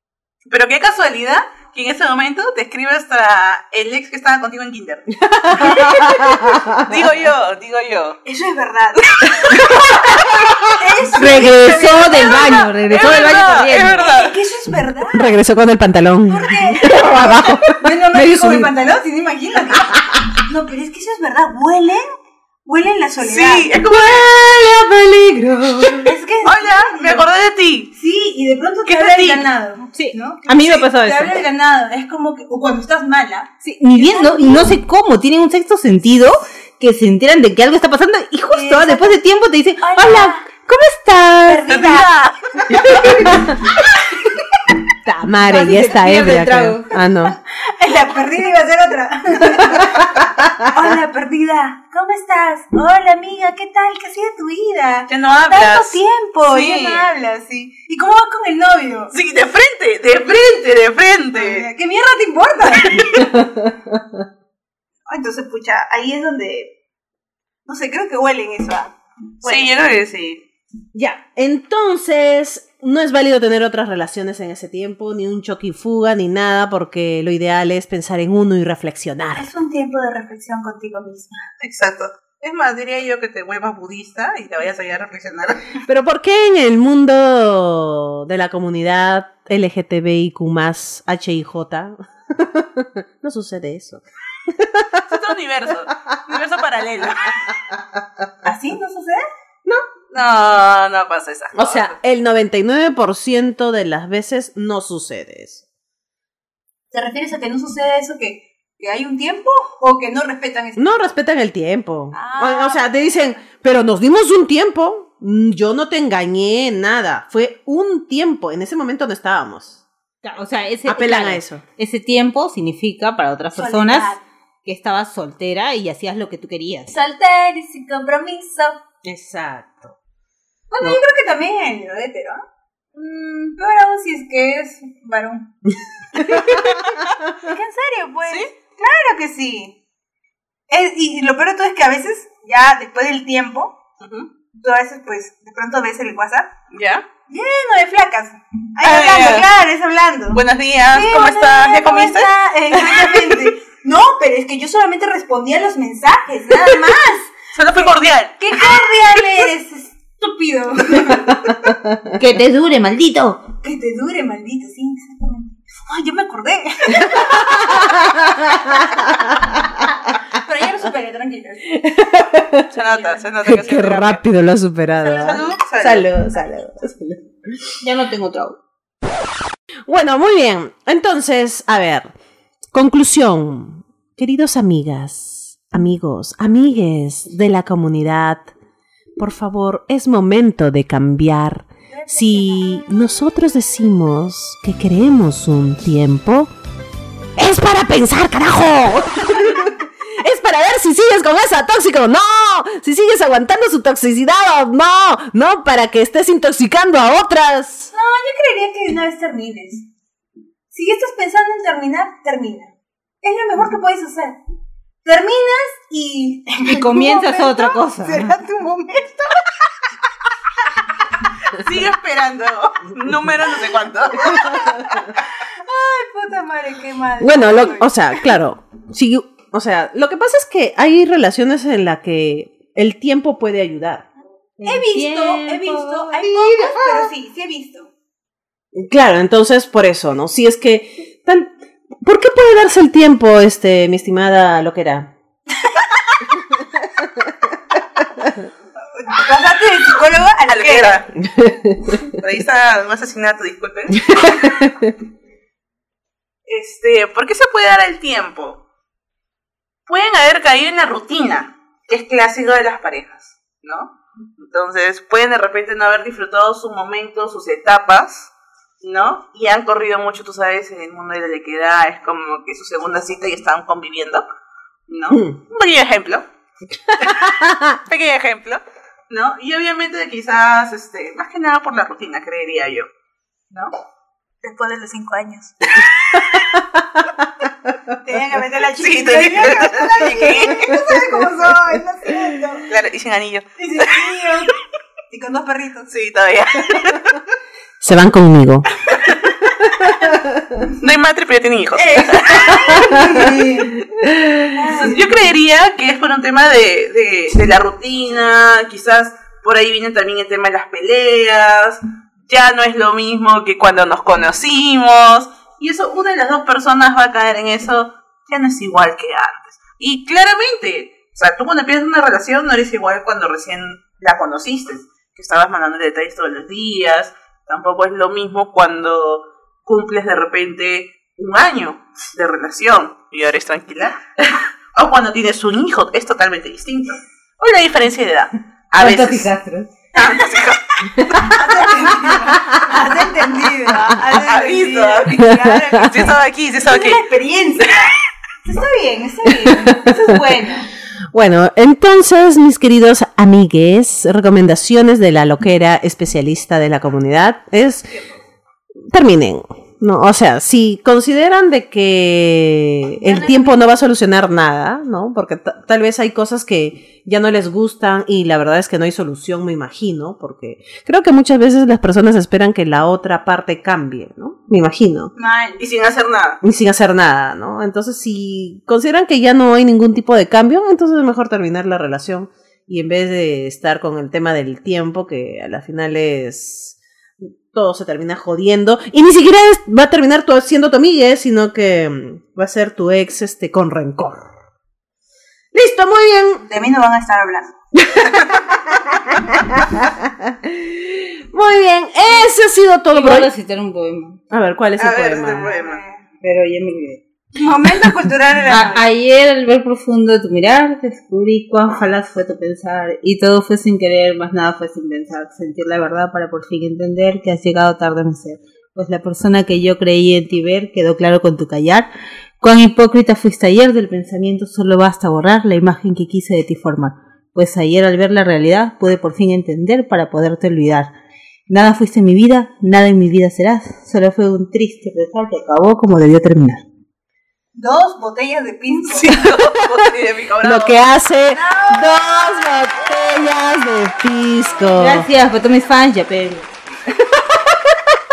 Pero qué casualidad que en ese momento te escribe hasta el ex que estaba contigo en Kinder. digo yo, digo yo. Eso es verdad. eso, Regresó del baño, regresó es del baño verdad, es corriendo. verdad. es que eso es verdad. Regresó con el pantalón Porque abajo. Bueno, no Medio es como el subido. pantalón, si no imagínate. No, pero es que eso es verdad. Huelen, huelen la soledad. Sí, es como, peligro! Es que hola, me acordé de ti. sí, y de pronto ¿Qué te habla sentí? el ganado. Sí, ¿no? a mí me Sí, pasó Te eso. habla el ganado. Es como que o cuando estás mala. Sí, ni bien, no, no sé cómo, tienen un sexto sentido que se enteran de que algo está pasando y justo Exacto. después de tiempo te dicen, Hola. hola, ¿cómo estás? Perdida. Tamara, Casi y se esta pierde el ebria, creo. trago. Ah, no. La perdida iba a ser otra. Hola, perdida. ¿Cómo estás? Hola, amiga. ¿Qué tal? ¿Qué ha sido tu vida? Ya no Tanto hablas. tiempo. Sí. Ya no hablas, sí. ¿Y cómo vas con el novio? Sí, de frente, de frente, de frente. ¿Qué mierda te importa? Ah, Entonces, pucha, ahí es donde. No sé, creo que huelen eso. ¿ah? Sí, yo creo que sí. Ya, entonces no es válido tener otras relaciones en ese tiempo, ni un choque y fuga, ni nada, porque lo ideal es pensar en uno y reflexionar. Es un tiempo de reflexión contigo misma. Exacto. Es más, diría yo que te vuelvas budista y te vayas allá a reflexionar. Pero ¿por qué en el mundo de la comunidad LGTBIQ HIJ no sucede eso? Es otro universo. universo paralelo. ¿Así no sucede? No, no pasa esa. O sea, el 99% de las veces no sucede eso. ¿Te refieres a que no sucede eso que, que hay un tiempo o que no respetan eso? No respetan el tiempo. Ah. O, o sea, te dicen, pero nos dimos un tiempo. Mm, Yo no te engañé, nada. Fue un tiempo. En ese momento no estábamos. O sea, ese, Apelan claro, a eso. Ese tiempo significa para otras personas que estabas soltera y hacías lo que tú querías. Soltero y sin compromiso. Exacto. Bueno, No. yo creo que también el hétero, ¿no? Mm, peor aún si es que es varón. es que en serio, pues. ¿Sí? Claro que sí. Es- y lo peor de todo es que a veces, ya después del tiempo, Ujú. tú a veces, pues, de pronto ves el WhatsApp ¿Ya? lleno de flacas. Ahí Ah, hablando, ya. claro, es hablando. Buenos días, Sí, ¿cómo buenos estás? días, ¿Ya ¿cómo comiste? está? Exactamente. No, pero es que yo solamente respondía los mensajes, nada más. Solo fue cordial. ¡Qué cordial eres, estúpido! ¡Que te dure, maldito! Que te dure, maldito, sí, exactamente. Ay, yo me acordé. Pero ya lo superé, tranquilo. Se nota, se nota que Qué, sí, qué terapia. rápido lo has superado. Salud, ¿ah? salud. Salud, salud, salud. Ya no tengo trago. Bueno, muy bien. Entonces, a ver. Conclusión. Queridos amigas, amigos, amigues de la comunidad, por favor, es momento de cambiar. Si nosotros decimos que queremos un tiempo, es para pensar, carajo. es para ver si sigues con esa tóxico, no. Si sigues aguantando su toxicidad o no. No para que estés intoxicando a otras. No, yo creería que de una vez termines. Si ya estás pensando en terminar, termina. Es lo mejor que puedes hacer. Terminas y. Y comienzas otra cosa. Será tu momento. Sigue esperando. Número no sé cuánto. Ay, puta madre, qué mal. Bueno, lo- o sea, claro, sí, o sea, lo que pasa es que hay relaciones en las que el tiempo puede ayudar. He visto, he visto. Hay pocos, pero sí, sí he visto. Claro, entonces por eso, ¿no? Si es que tal, ¿por qué puede darse el tiempo, este, mi estimada loquera? Pasaste del psicólogo a la Al que era. Por Ahí está un asesinato, disculpen. Este, ¿por qué se puede dar el tiempo? Pueden haber caído en la rutina, que es clásico de las parejas, ¿no? Entonces, pueden de repente no haber disfrutado su momento, sus etapas, ¿no? Y han corrido mucho, tú sabes, en el mundo de la lequedad, es como que su segunda cita y estaban conviviendo, ¿no? Mm. Un pequeño ejemplo. pequeño ejemplo, ¿no? Y obviamente quizás, este, más que nada por la rutina, creería yo, ¿no? Después de los cinco años. Tenían que meter la chiquita. tenía que tenían meter la chiquita. Tú sabes cómo soy, lo siento. Claro, y sin anillo. Y sin niños. Y con dos perritos. Sí, todavía. Se van conmigo. No hay madre, pero ya tienen hijos. Eh, Sí. Entonces, Yo creería que es por un tema de, de- de la rutina, quizás por ahí viene también el tema de las peleas, ya no es lo mismo que cuando nos conocimos, y eso, una de las dos personas va a caer en eso, ya no es igual que antes. Y claramente, o sea, tú cuando empiezas una relación no eres igual cuando recién la conociste, que estabas mandándole detalles todos los días, tampoco es lo mismo cuando cumples de repente un año de relación y ahora es tranquila o cuando tienes un hijo, es totalmente distinto. O la diferencia de edad. A ¿Cuántos veces. Ah, picastros? Has entendido. Ah, Has entendido. Has visto. Claro que Sí, estaba aquí, sí, estaba Es aquí. una experiencia. Está bien, está bien. Eso es bueno. Bueno, entonces, mis queridos amigues, recomendaciones de la loquera especialista de la comunidad es terminen. No, o sea, si consideran de que el tiempo no va a solucionar nada, ¿no? Porque ta- tal vez hay cosas que ya no les gustan y la verdad es que no hay solución, me imagino, porque creo que muchas veces las personas esperan que la otra parte cambie, ¿no? Me imagino Mal. Y sin hacer nada. y sin hacer nada, ¿no? Entonces, si consideran que ya no hay ningún tipo de cambio, entonces es mejor terminar la relación y en vez de estar con el tema del tiempo, que a la final es todo se termina jodiendo y ni siquiera es- va a terminar tu- siendo tu amiga, eh, sino que mm, va a ser tu ex este con rencor. Listo, muy bien. De mí no van a estar hablando. Muy bien, ese ha sido todo por Quiero hoy. citar un poema, A ver, ¿cuál es el A ver, este poema? poema. pero ya me olvidé. Momento cultural de Ah, la A- ayer al ver profundo de tu mirar, descubrí cuán falaz fue tu pensar, y todo fue sin querer, más nada fue sin pensar, sentir la verdad para por fin entender que has llegado tarde a mi ser, pues la persona que yo creí en ti ver quedó claro con tu callar, cuán hipócrita fuiste ayer del pensamiento solo basta borrar la imagen que quise de ti formar, pues ayer al ver la realidad pude por fin entender para poderte olvidar. Nada fuiste en mi vida, nada en mi vida serás, solo fue un triste pesar que acabó como debió terminar. Dos botellas de pinzo. Sí, mi cabrón. Lo que hace dos botellas de pisco. Gracias, voto mis fans, ya pero.